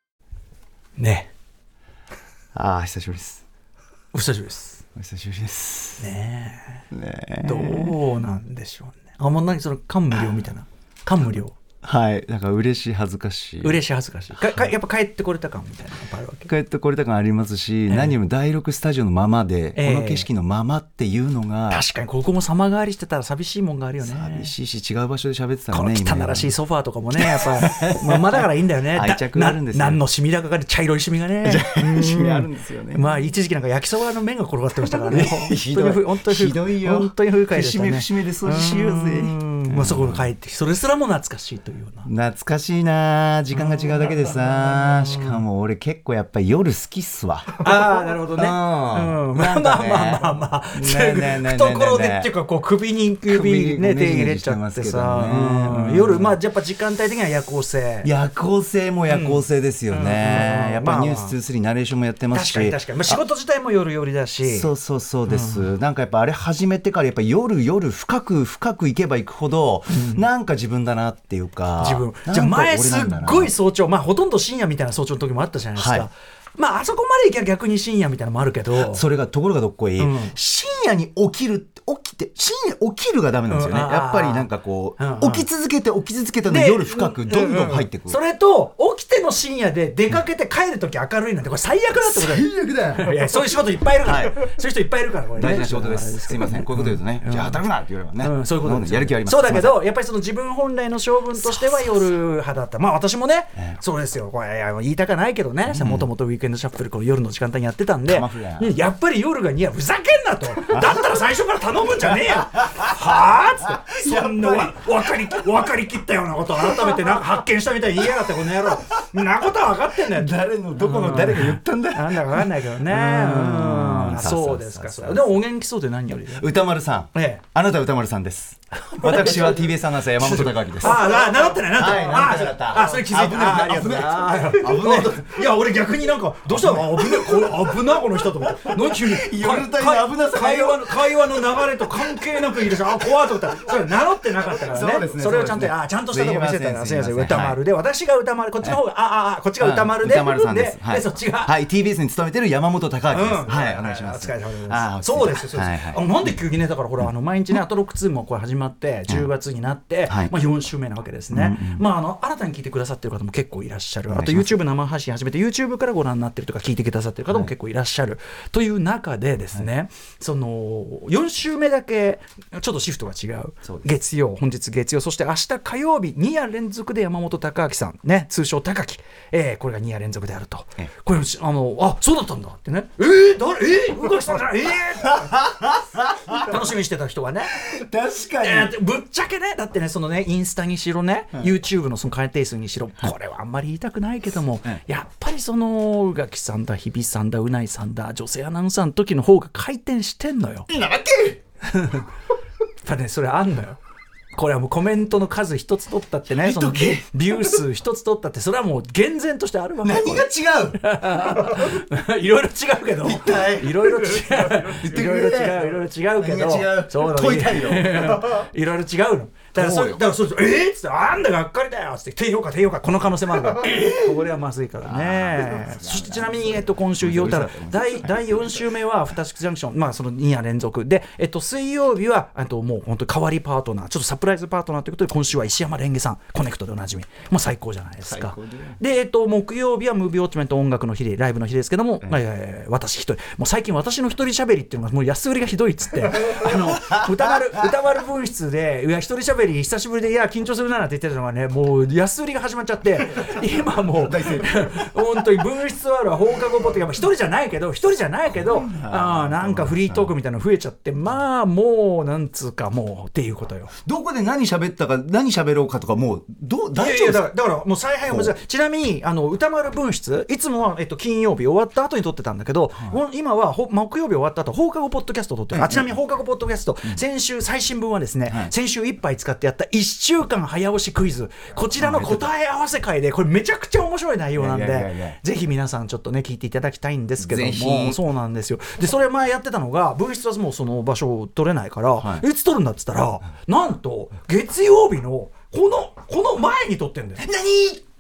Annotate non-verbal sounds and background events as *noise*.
ねああ、久しぶりです。お久しぶりですお久しぶりです。ねねええどうなんでしょうねあもう何その感無量みたいな感無量はい、なんか嬉しい、恥ずかしい。嬉しい恥ずかしいかかやっぱ帰ってこれた感みたいなのやっぱあるわけ帰ってこれた感ありますし、何も第6スタジオのままで、ええこの景色のままっていうのが、確かにここも様変わりしてたら寂しいもんがあるよね寂しいし、違う場所で喋ってたらこのね。汚らしい今ソファーとかもね、やっぱ、まあまあだからいいんだよ *laughs* ね。愛着があるんですよな何のシミだかかで茶色いシミがね。趣味あるうんんですよね。まあ一時期なんか焼きそばの麺が転がってましたからね。 *laughs* ひどい本当に不ひどいよ本当に不愉快でしたね。節目節目で掃除しようぜんまあそこの帰って、それすらも懐かしいというような。懐かしいなあ時間が違うだけでさしかも俺結構やっぱり夜好きっす *laughs* わ。ああ、なるほどね。うんうんまあまあまあまあまあ、ねねねねね懐でっていうか、こう首に指首ね、に手入れちゃってさ、ねうん夜、まあやっぱ時間帯的には夜行性。夜行性も夜行性ですよね。うんやっぱニュース2 3ナレーションもやってますし。確かに確かに。まあ仕事自体も夜夜だし。そうそうそうです、なんかやっぱあれ始めてからやっぱ夜夜深く深く行けば行くほど、なんか自分だなっていうか自分なんかじゃあ前すっ俺なんだなごい早朝まあほとんど深夜みたいな早朝の時もあったじゃないですか、はいまああそこまで行きゃ逆に深夜みたいなのもあるけどそれがところがどっこい、うん深夜に起きる起きて深夜起きるがダメなんですよね、うんやっぱりなんかこう、うんうん起き続けて起き続けてので夜深くどんどん入ってうくる、うそれと起きての深夜で出かけて帰る時明るいなんてこれ最悪だってことだよ悪だ *laughs* いやそういう仕事いっぱいいるから、はいそういう人いっぱいいるからこれね大事な仕事ですすいませんこういうこと言うとね、じゃあ働くなって言わればね、うん、そういうことなでのすでやる気ありますそうだけすいまどやっぱりその自分本来の性分としては夜派だったまあ私もね、そうですよこれいや言いたくないけどねもともとウィークエンドシャッフルこう夜の時間帯にやってたんで玉振りだなうんやっぱり夜が似合うふざけんなとだったら最初から頼むんじゃねえよはあっつってそんなわ分かり分かりきったようなことを改めてなんか発見したみたいに言いやがってこの野郎んなことは分かってんだよせん誰のどこの誰が言ったんだよなんだか分かんないけどねうんんそそううそうそうそうですかそうでもお元気そうで何より歌丸さん、ええあなた歌丸さんです私は TBS アナウンサー山本孝明ですああ、な、習ってない、なってない。はい習ってなかったああ、それ気づいてない。あありがとうございます。危ない。いや、俺逆になんか、どうしたの、あ危ない、これ、危ない、この人と思って。何急に。夜帯の危なさが会話の、会話の流れと関係なくいるし、あ、怖いと思ったら。それ、習ってなかったからね。そうですねそれをちゃんと、そうですねあ、ちゃんとしたとこ見せたら、すすいいまませせんん、すいません歌丸で、私が歌丸、こっちの方が、あ、ああ、こっちが歌丸で。歌丸さんです。で、そっちが。はい、TBS に勤めてる山本孝明です。うんはい、お願いします。お疲れ様です。あーそうですよ、そうですよ。はいはあなんで急にね、だからほら、あの毎日ね、アトロック2もこれ始まって、10月になって、はいまあ4週目なわけですね。まああの新たに聞いてくださってる方も結構いらっしゃる。あと YouTube 生配信始めて YouTube からご覧になってるとか聞いてくださってる方も結構いらっしゃるという中でですね、その4週目だけちょっとシフトが違うそう。です月曜、本日月曜、そして明日火曜日、2夜連続で山本貴明さん、ね、通称貴明、えーこれが2夜連続であるとええ、これ、あのあそうだったんだってね、えー、誰、えー、宇垣さんじゃない、えー、楽しみにしてた人はね、確かえーでぶっちゃけね、だってね、そのね、インスタにしろね、YouTube のその回転数にしろ、これはあんまり言いたくないけども、えやっぱりその宇垣さんだ、日比さんだ、うないさんだ、女性アナウンサーの時の方が回転してんのよ。なわけ。やっぱねそれあんのよこれはもうコメントの数一つ取ったってねその見とけビュー数一つ取ったってそれはもう厳然としてあるわけ何が違 *laughs* う。いろいろ違うけど体いろいろ違う言っいてくろいろれよ違ういろいろ違うけど何が違うそうなの問いたいよ *laughs* いろいろ違うのだからそそうれよだからそうですえっ、つってあんだがっかりだよつって低評価低評価 *laughs* この可能性もあるからこれはまずいからねそしてちなみに、えっと、今週曜だから第第4週目は「アフターシックスジャンクション」まあその2夜連続で、えっと、水曜日はあともう本当代わりパートナーちょっとサプライズパートナーということで今週は石山レンゲさんコネクトでおなじみもう最高じゃないですか最高だよで、えっと、木曜日はムービーウォッチメント音楽の日でライブの日ですけども、えー私一人もう最近私の一人喋りっていうのがもう安売りがひどいっつって *laughs* あの歌丸歌丸分室でいや一人喋り久しぶりでいや緊張するななんて言ってたのがねもう安売りが始まっちゃって *laughs* 今もう本当に分室あるは放課後ポってやっぱ一人じゃないけど一人じゃないけどあーなんかフリートークみたいなの増えちゃってまあもうなんつうかもうっていうことよ。どこで何喋ったか、何喋ろうかとか、もう、どいう、や大い丈夫やだですからか。だからもう再配は難しいちなみにあの歌丸分室いつもは、えっと、金曜日終わった後に撮ってたんだけど、もう今はほ木曜日終わった後放課後ポッドキャストを撮ってる、あちなみに放課後ポッドキャスト、先週最新分はですね、はい先週いっぱい使ってやった1週間早押しクイズこちらの答え合わせ会でこれめちゃくちゃ面白い内容なんいやいやいやいでやぜひ皆さんちょっとね聞いていただきたいんですけどぜもひそうなんですよでそれ前やってたのが分室はもうその場所を取れないから、はいいつ撮るんだっつったらなんと月曜日のこのこの前に撮ってるんです何。